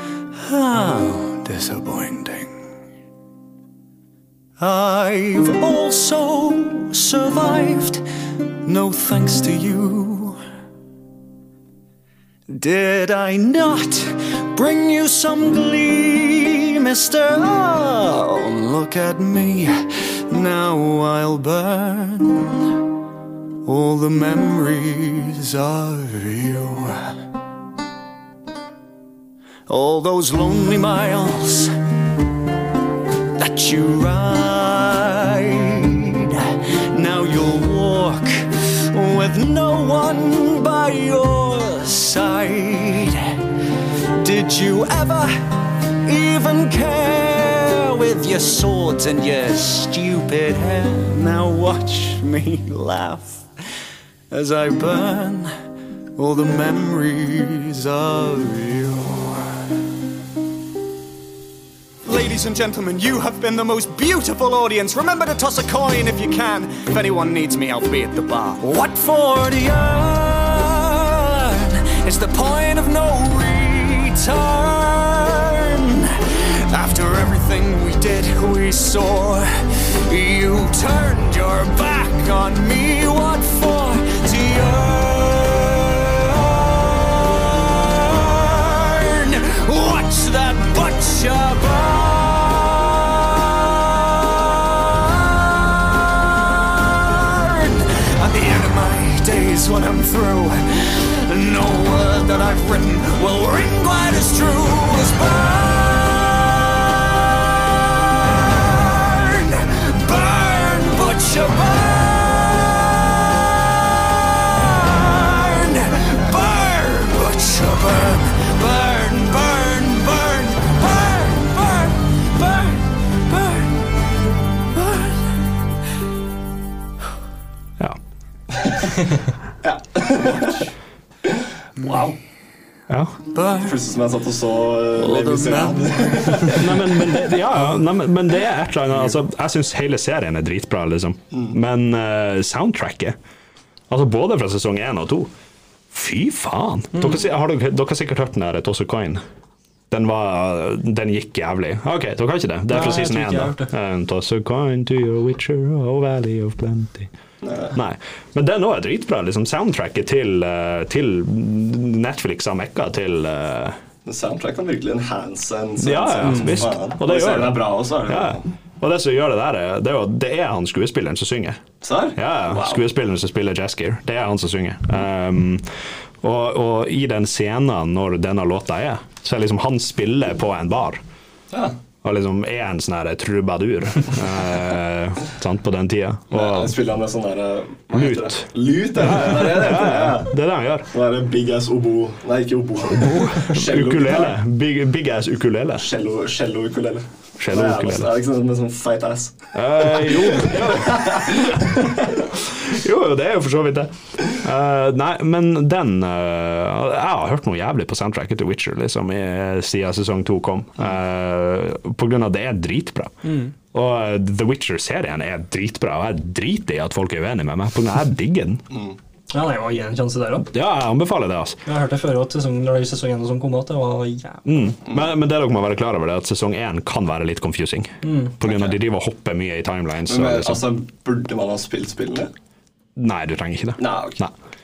How disappointing. I've also survived, no thanks to you. Did I not bring you some glee, mister? Oh, look at me, now I'll burn all the memories of you. All those lonely miles that you ride. Now you'll walk with no one by your side. Did you ever even care with your swords and your stupid hair? Now watch me laugh as I burn all the memories of you. Ladies and gentlemen, you have been the most beautiful audience. Remember to toss a coin if you can. If anyone needs me, I'll be at the bar. What for the earn? It's the point of no return. After everything we did, we saw. You turned your back on me. What for? To earn? Watch that butcher burn. Days, when I'm through, no word that I've written will ring quite as true as burn. Burn, butcher, burn. Burn, butcher, burn. Burn, burn, burn, burn, burn, burn, burn, burn. Ja. Wow. ja. Plutselig som jeg satt og så. Nei, men, men, det, ja, ja, nei, men, men det er et eller annet altså, Jeg syns hele serien er dritbra, liksom. Men uh, soundtracket, altså både fra sesong én og to Fy faen! Dere, har dere, dere har sikkert hørt den der Toss Coin. Den, var, den gikk jævlig. OK, dere har ikke det? Det er fra Nei, season tror ikke jeg har 1. hørt da. Eh, Toss a coin to your witcher, oh valley of plenty. Nei. Men den òg er dritbra. Liksom. Soundtracket til, eh, til Netflix har mekka til, uh... Soundtrack kan virkelig enhance en Ja, ja, som visst. Og det gjør det. er bra også, er det Ja. Og det som gjør det der, er- det er jo det er han skuespilleren som synger. Ja, ja. Wow. Skuespilleren som spiller Jaskier. Det er han som synger. Um, og, og i den scenen når denne låta er, så er liksom han spiller på en bar. Ja. Og liksom er en sånn her trubadur eh, sant, på den tida. Og Og spiller han med sånn derre Lut. det? Lut, ja. Det er det det heter. Ja. det er det han gjør. Sånn derre big ass obo Nei, ikke obo. obo. Ukulele. Big, big ass ukulele. Cello- Cello-ukulele. Cello Det er liksom det ikke sånn med sånn feit ass? Eh, jo, jo, jo, det er jo for så vidt det. Eh, nei, men den eh, Jeg har hørt noe jævlig på soundtracket til Witcher liksom, i, siden sesong to kom. Uh, på grunn av det er dritbra. Og eh, The Witcher-serien er dritbra, og jeg driter i at folk er uenige med meg, at jeg digger den. Ja, nei, jeg må gi en sjanse der òg. Ja, jeg anbefaler det, altså. Jeg har hørt det før at sesong, når det sesong 1 som kom, at det var jævlig Mm. Men, men det dere må være klar over, det er at sesong 1 kan være litt confusing. På grunn av at de driver og hopper mye i timelines. Men, men, liksom. altså, burde man ha spilt spillene? Nei, du trenger ikke det. Nei, ok. Nei.